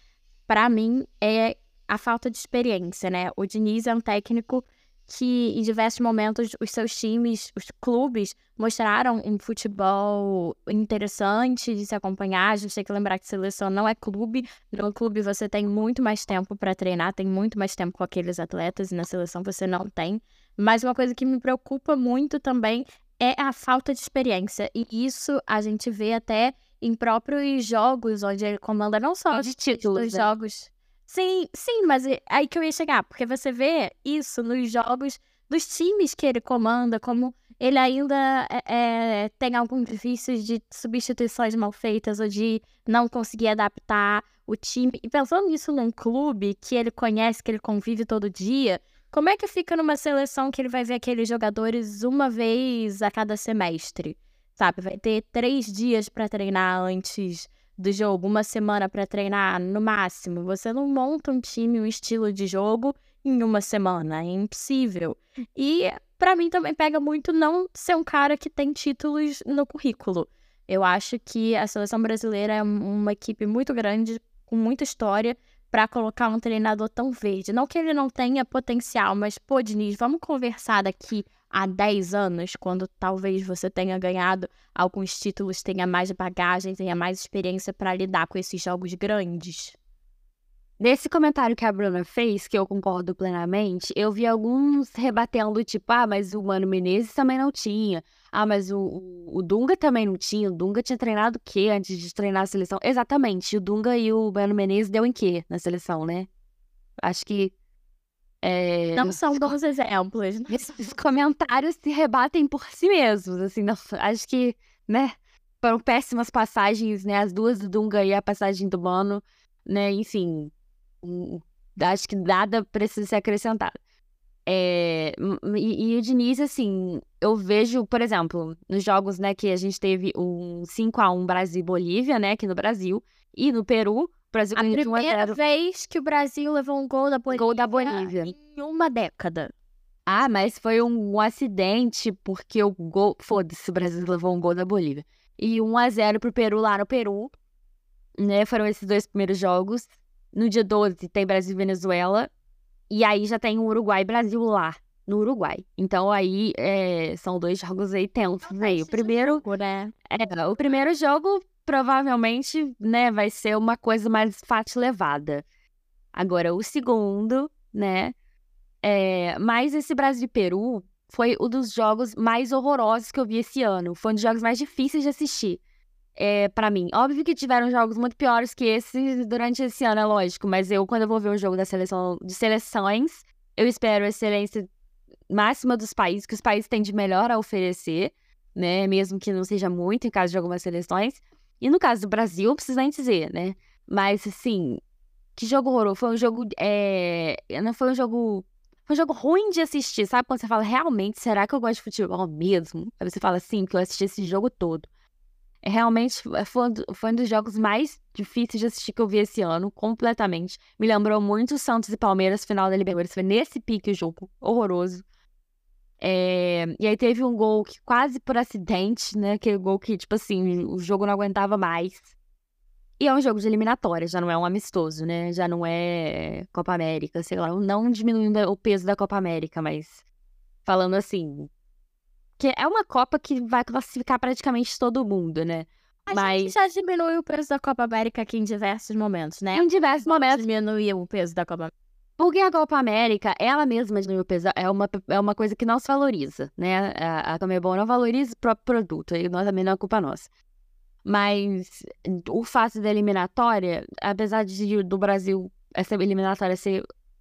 Para mim, é a falta de experiência, né? O Diniz é um técnico que em diversos momentos os seus times, os clubes, mostraram um futebol interessante de se acompanhar. A gente tem que lembrar que seleção não é clube. No clube você tem muito mais tempo para treinar, tem muito mais tempo com aqueles atletas, e na seleção você não tem. Mas uma coisa que me preocupa muito também é a falta de experiência. E isso a gente vê até em próprios jogos, onde ele comanda não só de títulos, né? jogos Sim, sim, mas é aí que eu ia chegar, porque você vê isso nos jogos dos times que ele comanda, como ele ainda é, tem alguns vícios de substituições mal feitas ou de não conseguir adaptar o time. E pensando nisso num clube que ele conhece, que ele convive todo dia, como é que fica numa seleção que ele vai ver aqueles jogadores uma vez a cada semestre? Sabe, vai ter três dias para treinar antes do jogo, uma semana para treinar no máximo. Você não monta um time, um estilo de jogo em uma semana, é impossível. E para mim também pega muito não ser um cara que tem títulos no currículo. Eu acho que a seleção brasileira é uma equipe muito grande, com muita história, para colocar um treinador tão verde. Não que ele não tenha potencial, mas, pô, Diniz, vamos conversar daqui há 10 anos, quando talvez você tenha ganhado alguns títulos, tenha mais bagagem, tenha mais experiência para lidar com esses jogos grandes? Nesse comentário que a Bruna fez, que eu concordo plenamente, eu vi alguns rebatendo, tipo, ah, mas o Mano Menezes também não tinha. Ah, mas o, o, Dunga também não tinha. O Dunga tinha treinado o quê antes de treinar a seleção? Exatamente. O Dunga e o Mano Menezes deu em quê na seleção, né? Acho que É... Não são bons exemplos. Né? Esses comentários se rebatem por si mesmos, assim, não, acho que, né, foram péssimas passagens, né, as duas do Dunga e a passagem do Mano, né, enfim, acho que nada precisa ser acrescentado. É, e, e, o Diniz, assim, eu vejo, por exemplo, nos jogos, né, que a gente teve um 5 a 1 Brasil e Bolívia, né, aqui no Brasil, e no Peru, Brasil a primeira vez que o Brasil levou um gol da Bolívia, gol da Bolívia em uma década. Ah, mas foi um, um acidente, porque o gol. Foda-se, o Brasil levou um gol da Bolívia. E 1 a 0 pro Peru lá no Peru. Né? Foram esses dois primeiros jogos. No dia 12 tem Brasil e Venezuela. E aí já tem o Uruguai e Brasil lá, no Uruguai. Então aí é, são dois jogos aí tensos aí. O primeiro, jogo, né? é, o primeiro jogo provavelmente, né, vai ser uma coisa mais fácil levada. Agora o segundo, né? É, mas esse Brasil e Peru foi um dos jogos mais horrorosos que eu vi esse ano. Foi um dos jogos mais difíceis de assistir é, para mim. Óbvio que tiveram jogos muito piores que esse durante esse ano, é lógico, mas eu, quando eu vou ver um jogo da seleção de seleções, eu espero a excelência máxima dos países, que os países têm de melhor a oferecer, né? Mesmo que não seja muito em caso de algumas seleções. E no caso do Brasil, não precisa nem dizer, né? Mas, assim, que jogo horroroso. Foi um jogo. É... Não foi um jogo. Foi um jogo ruim de assistir, sabe? Quando você fala, realmente, será que eu gosto de futebol mesmo? Aí você fala, sim, porque eu assisti esse jogo todo. É realmente foi, foi um dos jogos mais difíceis de assistir que eu vi esse ano, completamente. Me lembrou muito Santos e Palmeiras, final da Libertadores. Foi nesse pique o jogo, horroroso. É... E aí teve um gol que quase por acidente, né? Aquele gol que, tipo assim, o jogo não aguentava mais. E é um jogo de eliminatória, já não é um amistoso, né? Já não é Copa América, sei lá. Não diminuindo o peso da Copa América, mas falando assim, que é uma Copa que vai classificar praticamente todo mundo, né? A Mas gente já diminuiu o peso da Copa América aqui em diversos momentos, né? em diversos momentos, Diminuiu o peso da Copa porque a Copa América, ela mesma peso, é uma, é uma coisa que não se valoriza, né? A, a Comebol não valoriza o próprio produto, e nós também não é culpa nossa. Mas o fato da eliminatória, apesar de do Brasil, essa eliminatória ser